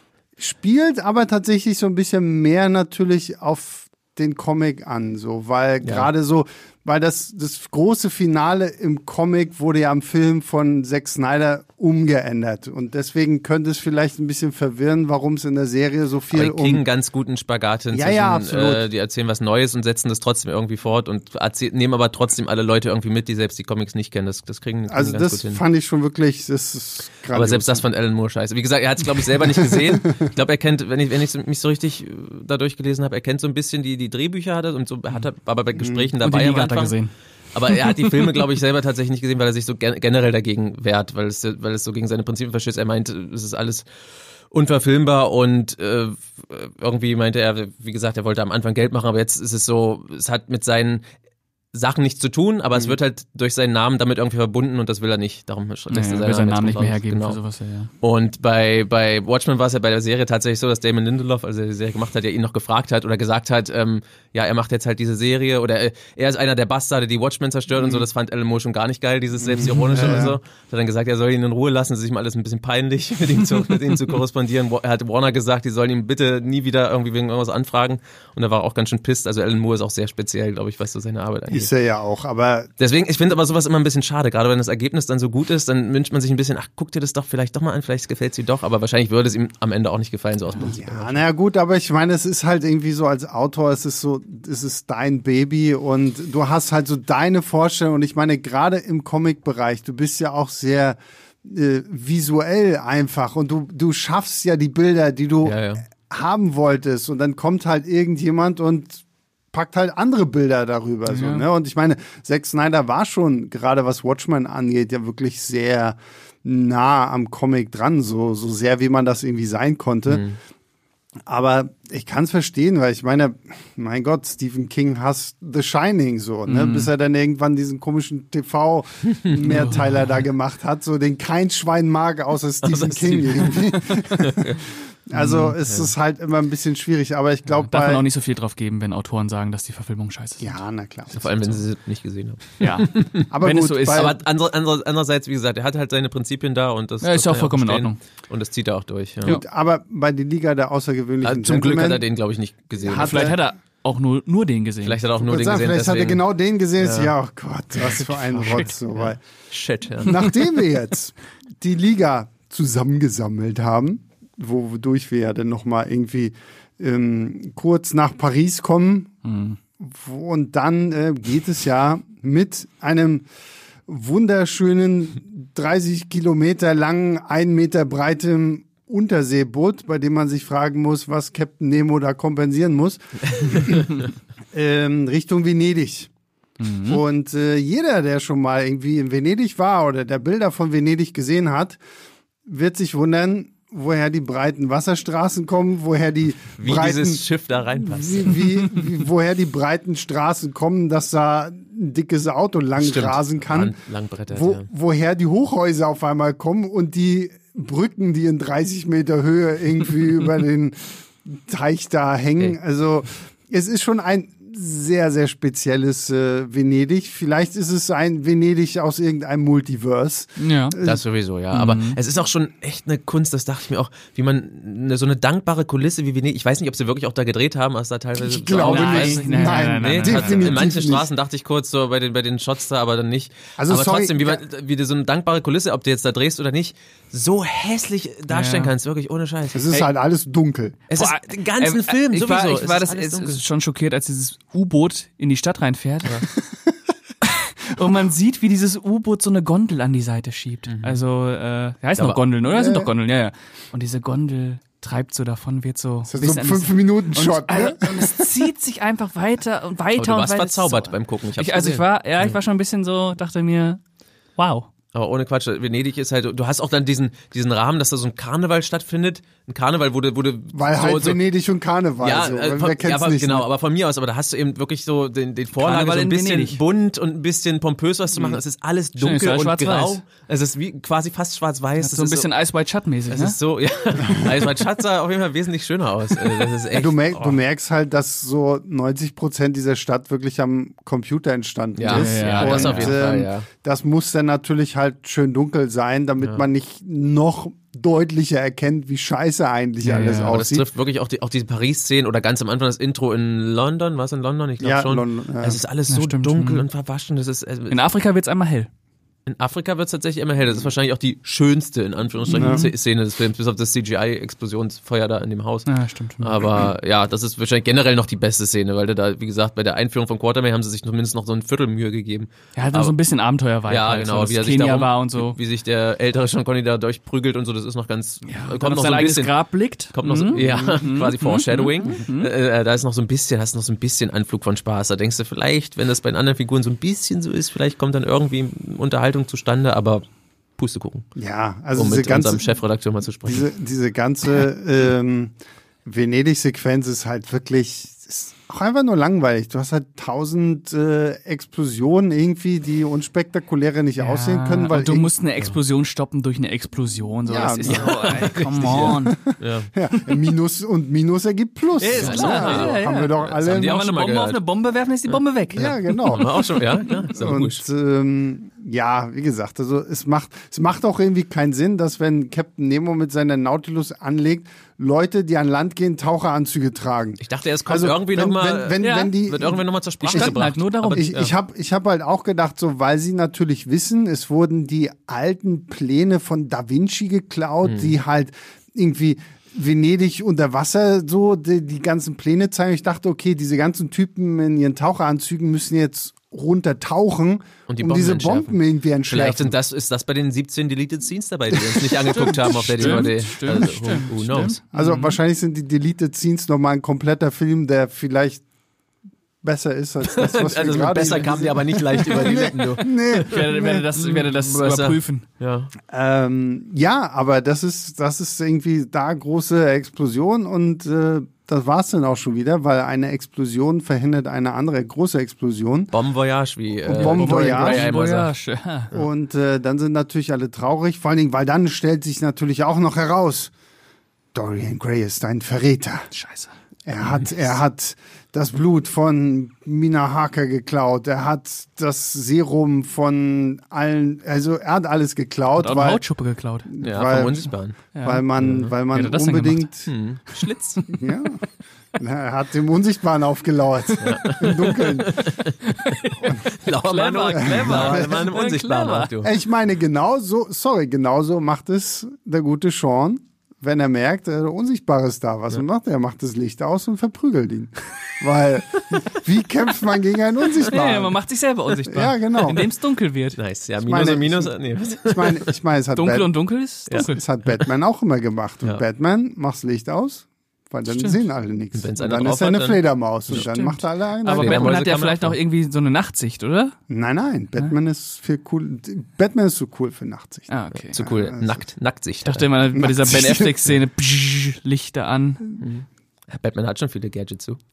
Spielt aber tatsächlich so ein bisschen mehr natürlich auf den Comic an, so, weil gerade so, weil das, das große Finale im Comic wurde ja am Film von Zack Snyder umgeändert. Und deswegen könnte es vielleicht ein bisschen verwirren, warum es in der Serie so Aber viel die kriegen um. ganz guten Spagat hin. Ja, ja, zwischen, absolut. Äh, die erzählen was Neues und setzen das trotzdem irgendwie fort und erzähl, nehmen aber trotzdem alle Leute irgendwie mit, die selbst die Comics nicht kennen. Das, das kriegen, kriegen Also ganz das gut hin. fand ich schon wirklich, das ist gerade. Aber selbst das von Alan Moore scheiße. Wie gesagt, er hat es, glaube ich, selber nicht gesehen. Ich glaube, er kennt, wenn ich, wenn ich mich so richtig äh, da durchgelesen habe, er kennt so ein bisschen die, die Drehbücher hat er und so hat er aber bei Gesprächen Mhm. Und die dabei am Liga hat er Anfang. gesehen. Aber er hat die Filme, glaube ich, selber tatsächlich nicht gesehen, weil er sich so gen generell dagegen wehrt, weil es, weil es so gegen seine Prinzipien verstößt. Er meint, es ist alles unverfilmbar und äh, irgendwie meinte er, wie gesagt, er wollte am Anfang Geld machen, aber jetzt ist es so, es hat mit seinen Sachen nichts zu tun, aber Mhm. es wird halt durch seinen Namen damit irgendwie verbunden und das will er nicht. Darum lässt Naja, er will seinen Namen jetzt nicht mehr raus. hergeben Genau. für sowas. Ja, ja. Und bei, bei Watchmen war es ja bei der Serie tatsächlich so, dass Damon Lindelof, als er die Serie gemacht hat, ja ihn noch gefragt hat oder gesagt hat, ähm, ja, er macht jetzt halt diese Serie oder äh, er ist einer der Bastarde, die Watchmen zerstört Mhm. und so. Das fand Alan Moore schon gar nicht geil, dieses Selbstironische und so. Hat dann gesagt, er soll ihn in Ruhe lassen, es ist ihm alles ein bisschen peinlich, mit ihm zu, mit ihm zu korrespondieren. Wa- Er hat Warner gesagt, die sollen ihm bitte nie wieder irgendwie wegen irgendwas anfragen. Und er war auch ganz schön pisst. Also Alan Moore ist auch sehr speziell, glaube ich, was so seine Arbeit angeht. ist er ja auch, aber Deswegen, ich finde aber sowas immer ein bisschen schade, gerade wenn das Ergebnis dann so gut ist, dann wünscht man sich ein bisschen, ach, guck dir das doch vielleicht doch mal an, vielleicht gefällt sie doch, aber wahrscheinlich würde es ihm am Ende auch nicht gefallen, so aus Prinzip. Ja, naja, gut, aber ich meine, es ist halt irgendwie so als Autor, es ist so, es ist dein Baby und du hast halt so deine Vorstellung. Und ich meine, gerade im Comic-Bereich, du bist ja auch sehr äh, visuell einfach und du, du schaffst ja die Bilder, die Oh. du Ja, ja. haben wolltest. Und dann kommt halt irgendjemand und packt halt andere Bilder darüber. So, ne? Und ich meine, Zack Snyder war schon, gerade was Watchmen angeht, ja wirklich sehr nah am Comic dran, so, so sehr, wie man das irgendwie sein konnte. Aber ich kann es verstehen, weil ich meine, mein Gott, Stephen King hasst The Shining so, ne? Bis er dann irgendwann diesen komischen TV-Mehrteiler da gemacht hat, so den kein Schwein mag, außer Stephen King. irgendwie. Mhm, also es ist halt immer ein bisschen schwierig, aber ich glaube Darf man auch bei. nicht so viel drauf geben, wenn Autoren sagen, dass die Verfilmung scheiße ist. Ja, na klar. Vor allem, wenn sie es nicht gesehen haben. Ja. Aber Wenn gut, es so ist. bei, Aber andere- andere- andererseits, wie gesagt, er hat halt seine Prinzipien da und das Ja, ist das ja auch kann vollkommen in verstehen. Ordnung. Und das zieht er auch durch. Ja. Ja. aber bei der Liga der außergewöhnlichen Also, zum Glück hat er Gentlemen- den, glaube ich, nicht gesehen. Hat- Vielleicht hat er auch nur, nur den gesehen. vielleicht hat er auch nur Gott den sei Dank, gesehen. vielleicht hat er deswegen- genau den gesehen. Ja, ja oh Gott, was für ein Rotz. So, weil Shit, ja. Nachdem wir jetzt die Liga zusammengesammelt haben, wodurch wir ja dann nochmal irgendwie ähm, kurz nach Paris kommen, Mhm. wo, und dann äh, geht es ja mit einem wunderschönen 30 Kilometer langen, 1 Meter breitem Unterseeboot, bei dem man sich fragen muss, was Captain Nemo da kompensieren muss, ähm, Richtung Venedig. Mhm. Und äh, jeder, der schon mal irgendwie in Venedig war oder der Bilder von Venedig gesehen hat, wird sich wundern, woher die breiten Wasserstraßen kommen, woher die Wie breiten dieses Schiff da reinpasst. wie, wie, wie, woher die breiten Straßen kommen, dass da ein dickes Auto lang rasen kann. Langbretter. Wo, ja. woher die Hochhäuser auf einmal kommen und die Brücken, die in 30 Meter Höhe irgendwie über den Teich da hängen. Ey. Also es ist schon ein sehr, sehr spezielles äh, Venedig. Vielleicht ist es ein Venedig aus irgendeinem Multiverse. Ja. Das sowieso, ja. Aber mhm. es ist auch schon echt eine Kunst, das dachte ich mir auch, wie man eine, so eine dankbare Kulisse wie Venedig, ich weiß nicht, ob sie wirklich auch da gedreht haben, was da teilweise. Ich glaube Nein, nicht. nein, nein, nein, nein, nee, nein, hat, in definitiv manchen nicht. Straßen dachte ich kurz so bei den, bei den Shots da, aber dann nicht. Also aber sorry, trotzdem, wie, man, wie du so eine dankbare Kulisse, ob du jetzt da drehst oder nicht, so hässlich darstellen Ja. kannst, wirklich ohne Scheiß. Es ist halt alles dunkel. es ist Boah, den ganzen äh, Film ich sowieso. War, es ich war ist das, alles es dunkel. ist schon schockiert, als dieses U-Boot in die Stadt reinfährt. Und man sieht, wie dieses U-Boot so eine Gondel an die Seite schiebt. Also, äh, heißt noch Mhm. Aber- Gondeln, oder? Sind Ja, doch Gondeln, ja, ja. Und diese Gondel treibt so davon, wird so. Das ist so ein 5-Minuten-Shot. Ne? und, und es zieht sich einfach weiter und weiter aber Oh, du und warst weiter. verzaubert so, beim Gucken. Ich hab's ich, also ich gesehen. war, ja, ich war schon ein bisschen so, dachte mir, wow. Aber ohne Quatsch, Venedig ist halt, du hast auch dann diesen, diesen Rahmen, dass da so ein Karneval stattfindet. Ein Karneval wurde, wurde Weil so, halt so, Venedig und Karneval. Ja, so. äh, Weil von- Wer kennt's ja, aber, nicht? genau, ne? aber von mir aus, aber da hast du eben wirklich so den, den Vorlage Karneval so ein in bisschen Venedig. Mhm. bunt und ein bisschen pompös was zu machen. Es ist alles ist dunkel alles und schwarz-weiß. grau. Es ist wie quasi fast schwarz-weiß. Das So ein ist bisschen Ice White Shut mäßig, Es ne? ist so, ja. Also mein Schatz sah auf jeden Fall wesentlich schöner aus. Also Das ist echt. Du, merk, du merkst halt, dass so 90 Prozent dieser Stadt wirklich am Computer entstanden Ja, ist. ja, ja, und das auf jeden Fall, ähm, ja. das muss dann natürlich halt schön dunkel sein, damit man nicht noch deutlicher erkennt, wie scheiße eigentlich alles ja, aber das aussieht. trifft wirklich auch die, auch diese Paris-Szenen oder ganz am Anfang das Intro in London. War es in London? Ich glaube Ja, schon. London, ja. Es ist alles Ja, so stimmt, dunkel mhm. und verwaschen. Das ist, also, In Afrika wird's einmal hell. In Afrika wird es tatsächlich immer Mhm. heller. Das ist wahrscheinlich auch die schönste, in Anführungsstrichen, Sz- Szene des Films, bis auf das CGI-Explosionsfeuer da in dem Haus. Ja, stimmt. Aber ja, das ist wahrscheinlich generell noch die beste Szene, weil du da, wie gesagt, bei der Einführung von Quartermain haben sie sich zumindest noch so ein Viertel Mühe gegeben. Ja, halt noch so ein bisschen Abenteuer war. Ja, halt, genau, so, wie er dass sich Kenia darum, war und so. Wie sich der ältere Sean Connery da durchprügelt und so, das ist noch ganz, äh, Und kommt auf noch so sein ein eigenes bisschen. Grab Mhm. blickt. Kommt noch so, ja, quasi Foreshadowing. Mhm. Äh, äh, da ist noch so ein bisschen, hast noch so ein bisschen Anflug von Spaß. Da denkst du vielleicht, wenn das bei den anderen Figuren so ein bisschen so ist, vielleicht kommt dann irgendwie Unterhaltung zustande, aber Puste gucken. ja, also um diese mit ganze, unserem Chefredakteur mal zu sprechen. diese, diese ganze ähm, Venedig-Sequenz ist halt wirklich ist auch einfach nur langweilig. Du hast halt tausend äh, Explosionen irgendwie, die unspektakulärer nicht aussehen können, weil und du irgend- musst eine Explosion stoppen durch eine Explosion. So, Ja, genau. das ist ja. so, ey, come on. Ja, Minus und Minus ergibt Plus. Ja, ist klar. Ja, ja. Haben wir doch Das alle. haben die Wenn auch wir eine schon mal Bombe auf gehört. eine Bombe werfen, ist die Bombe weg. ja, genau. Haben wir auch schon, ja, klar, ist ja Und logisch. ähm, ja, wie gesagt, also es macht, es macht auch irgendwie keinen Sinn, dass wenn Captain Nemo mit seiner Nautilus anlegt, Leute, die an Land gehen, Taucheranzüge tragen. Ich dachte, es kommt also irgendwie wenn, nochmal, wenn, wenn, ja, wenn die, wird irgendwann nochmal zur Sprache standen gebracht. halt nur darum. Aber, ich, ich habe ich hab halt auch gedacht, so weil sie natürlich wissen, es wurden die alten Pläne von Da Vinci geklaut, Hm. die halt irgendwie Venedig unter Wasser so die, die ganzen Pläne zeigen. Ich dachte, okay, diese ganzen Typen in ihren Taucheranzügen müssen jetzt runtertauchen Und die um Bomben diese entschärfen. Bomben irgendwie vielleicht entschärfen. sind das, ist das bei den 17 Deleted Scenes dabei, die wir uns nicht angeguckt haben auf der stimmt, DVD. also, stimmt, who, who stimmt, knows? stimmt. Also wahrscheinlich sind die Deleted Scenes nochmal ein kompletter Film, der vielleicht besser ist als das, was wir Also gerade besser kamen die aber nicht leicht über die Lippen, du. Nee. Ich werde, werde das, werde das Wasser. überprüfen. Ja. Ähm, ja, aber das ist, das ist irgendwie da große Explosion und äh, das war's dann auch schon wieder, weil eine Explosion verhindert eine andere große Explosion. Bon Voyage, wie äh, Bon Voyage. Ray einmal sagt. Voyage, ja. Und äh, dann sind natürlich alle traurig, vor allen Dingen, weil dann stellt sich natürlich auch noch heraus, Dorian Gray ist ein Verräter. Scheiße. Er hat, er hat das Blut von Mina Harker geklaut. Er hat das Serum von allen, also er hat alles geklaut, Hat auch eine weil, Hautschuppe geklaut. Ja, Weil- vom Unsichtbaren. weil man, weil Wer man hat das denn unbedingt Schlitz. Ja. Na, Er hat dem Unsichtbaren aufgelauert. Im Dunkeln. Lauer Mann, Clever, clever. Lauer Mann im Clever. Unsichtbaren. auch, du. Ich meine, genauso, sorry, genauso macht es der gute Sean, wenn er merkt, äh, der Unsichtbare ist da. Was macht er? Er macht das Licht aus und verprügelt ihn. Weil, wie kämpft man gegen einen Ja, ja, man Unsichtbaren? macht sich selber unsichtbar. Ja, genau. Indem es dunkel wird. Nice. Ja, meine, Minus und Minus. äh, Nee, was? Ich meine, ich meine, es hat, Dunkel Bat- und dunkel ist dunkel. es hat Batman auch immer gemacht. Und Ja. Batman macht das Licht aus, weil dann sehen alle nichts. wenn's Und einer dann drauf ist er hat, eine dann- Fledermaus und dann Stimmt. macht alle einen. Aber Fledermaus. Batman Fledermäuse hat ja kann man vielleicht auch auch irgendwie so eine Nachtsicht, oder? Nein, nein, Batman ist viel cool. Batman ist so cool für Nachtsicht. Ah, okay. Zu cool. also- Nackt, Nacktsicht. Ich dachte immer bei dieser Ben Nachtsicht. Affleck-Szene, psch, Lichter an. Batman hat schon viele Gadgets zu.